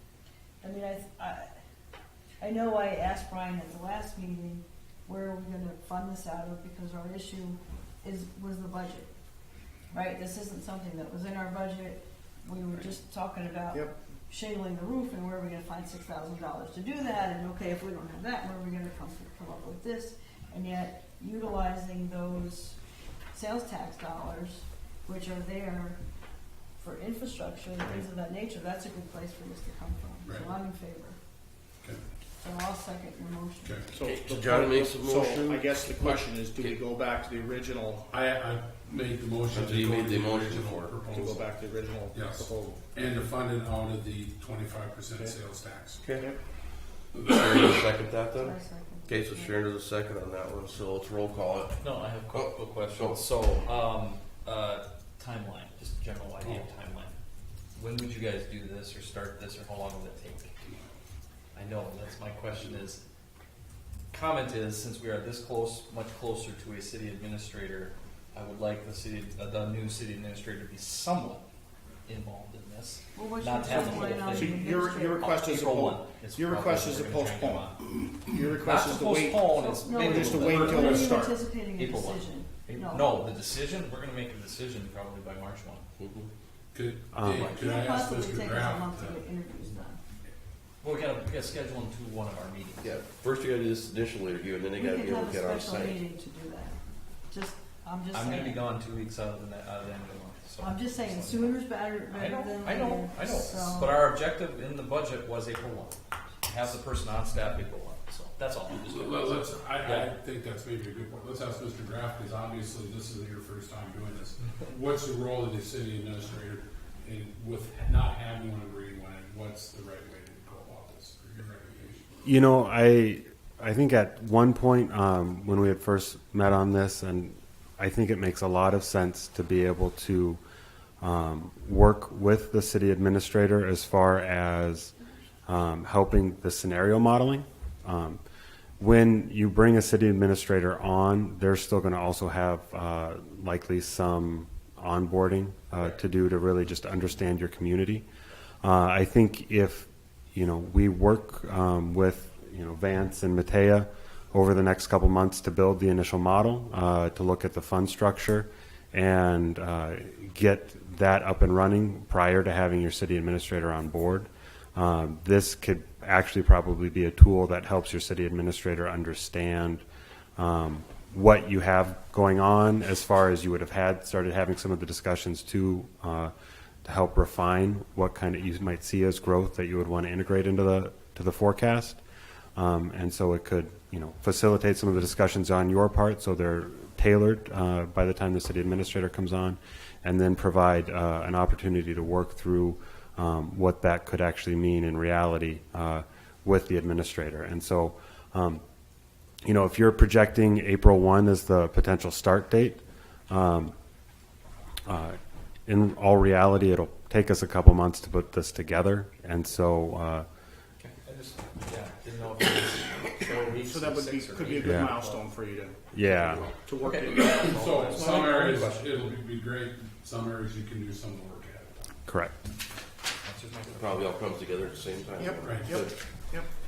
I mean, I, I, I know I asked Brian at the last meeting, where are we gonna fund this out of, because our issue is, was the budget. Right, this isn't something that was in our budget, we were just talking about Yep. shingling the roof, and where are we gonna find six thousand dollars to do that, and okay, if we don't have that, where are we gonna come, come up with this? And yet, utilizing those sales tax dollars, which are there for infrastructure and things of that nature, that's a good place for this to come from. So Right. I'm in favor. Okay. So I'll second your motion. So Okay, so the John point- makes a so motion. I guess the question is, do we Okay. go back to the original, I, I made the motion. So Oh, you go made to the motion original for it. to go Proposal, back to the original Yes. proposal? and to fund it out of the twenty-five Okay. percent sales tax. Okay. Sharon will second that So then? I second. Okay, so Sharon does a second on that one, so let's roll call it. No, I have a quick, Oh, quick go. question. So, um, uh, timeline, just a general idea of Oh. timeline. When would you guys do this or start this or how long will it take? I know, that's my question is, comment is, since we are this close, much closer to a city administrator, I would like the city, uh, the new city administrator to be somewhat involved in this. Well, what's your Not have the whole timeline on thing. So the your, your administrator? request is to April one. postpone, is your probably request what is to we're gonna try and postpone. get on. your Not request to is to wait. postpone, it's No, maybe a just to wait little bit. till We're we not start. anticipating a April one. decision. No. No, the decision, we're gonna make a decision probably by March one. Mhm. Could, Um, Dave, could It I would ask possibly Mr. take us a month Graff? to to- get interviews done. Well, we gotta, we gotta schedule them to one of our meetings. Yeah, first you gotta do this initial interview and then We they gotta could be able have to a get on special site. meeting to do that. Just, I'm just I'm gonna be saying, gone two weeks out of the, ne- out of the end of the month, so. I'm just saying sooner's better, I better know, than later. I know, I know, So- but our objective in the budget was April one, have the person on staff April one, so, that's all. Let- Let's, I, I Yeah. think that's maybe a good point. Let's ask Mr. Graff, because obviously this is your first time doing this. What's the role of the city administrator in, with not having one agreeing on it? What's the right way to go about this? for your recommendation? You know, I I think at one point um, when we had first met on this, and I think it makes a lot of sense to be able to um, work with the city administrator as far as um, helping the scenario modeling. Um, when you bring a city administrator on, they're still going to also have uh, likely some onboarding uh, to do to really just understand your community. Uh, I think if you know we work um, with you know Vance and Matea over the next couple months to build the initial model uh, to look at the fund structure and uh, get that up and running prior to having your city administrator on board. Um, this could actually probably be a tool that helps your city administrator understand um, what you have going on as far as you would have had started having some of the discussions to uh, to help refine what kind of you might see as growth that you would want to integrate into the to the forecast. Um, and so it could, you know, facilitate some of the discussions on your part so they're tailored uh, by the time the city administrator comes on, and then provide uh, an opportunity to work through um, what that could actually mean in reality uh, with the administrator. And so, um, you know, if you're projecting April 1 as the potential start date, um, uh, in all reality, it'll take us a couple months to put this together. And so, uh, Okay, I just, yeah, didn't know if it was four weeks So that or would be, six or could be a eight. good Yeah. milestone for you to, yeah. to work Okay. it. So That's some my areas, question. it'll be- be great, some areas you can do some of the work ahead of time. Correct. That's just my question. Probably all comes together at the same time. Yep, Right. yep, yep.